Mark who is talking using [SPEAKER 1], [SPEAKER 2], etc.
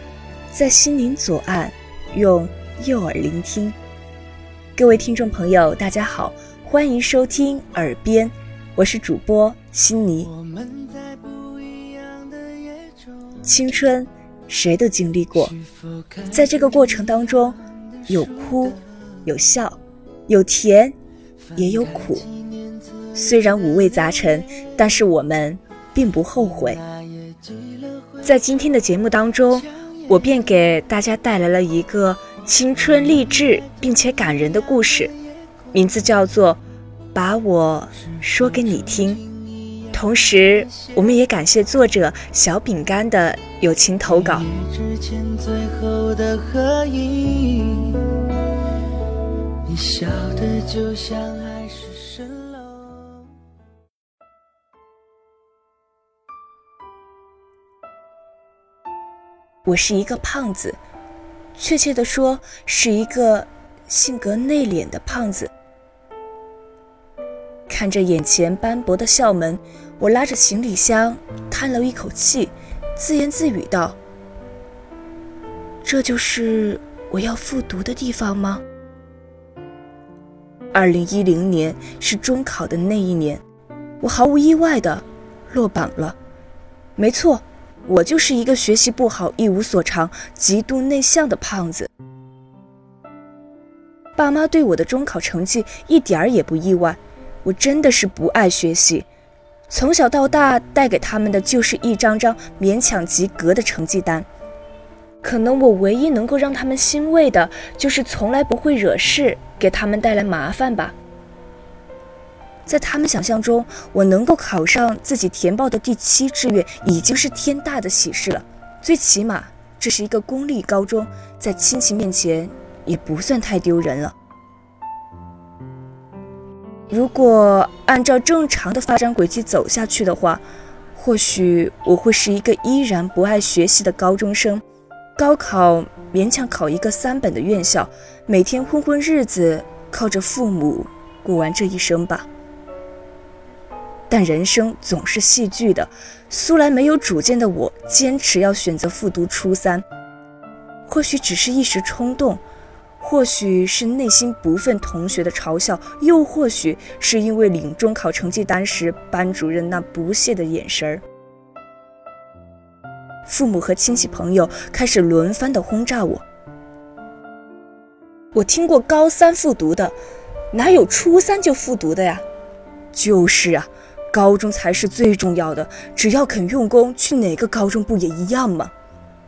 [SPEAKER 1] 在心灵左岸，用右耳聆听。各位听众朋友，大家好，欢迎收听《耳边》，我是主播心妮。青春，谁都经历过，在这个过程当中，有哭，有笑，有甜，也有苦。虽然五味杂陈，但是我们并不后悔。在今天的节目当中，我便给大家带来了一个青春励志并且感人的故事，名字叫做《把我说给你听》。同时，我们也感谢作者小饼干的友情投稿。你笑的就像爱我是一个胖子，确切的说，是一个性格内敛的胖子。看着眼前斑驳的校门，我拉着行李箱，叹了一口气，自言自语道：“这就是我要复读的地方吗？”二零一零年是中考的那一年，我毫无意外的落榜了。没错。我就是一个学习不好、一无所长、极度内向的胖子。爸妈对我的中考成绩一点儿也不意外，我真的是不爱学习，从小到大带给他们的就是一张张勉强及格的成绩单。可能我唯一能够让他们欣慰的，就是从来不会惹事，给他们带来麻烦吧。在他们想象中，我能够考上自己填报的第七志愿，已经是天大的喜事了。最起码，这是一个公立高中，在亲戚面前也不算太丢人了。如果按照正常的发展轨迹走下去的话，或许我会是一个依然不爱学习的高中生，高考勉强考一个三本的院校，每天混混日子，靠着父母过完这一生吧。但人生总是戏剧的，素来没有主见的我，坚持要选择复读初三。或许只是一时冲动，或许是内心不忿同学的嘲笑，又或许是因为领中考成绩单时班主任那不屑的眼神儿。父母和亲戚朋友开始轮番的轰炸我。我听过高三复读的，哪有初三就复读的呀？就是啊。高中才是最重要的，只要肯用功，去哪个高中不也一样吗？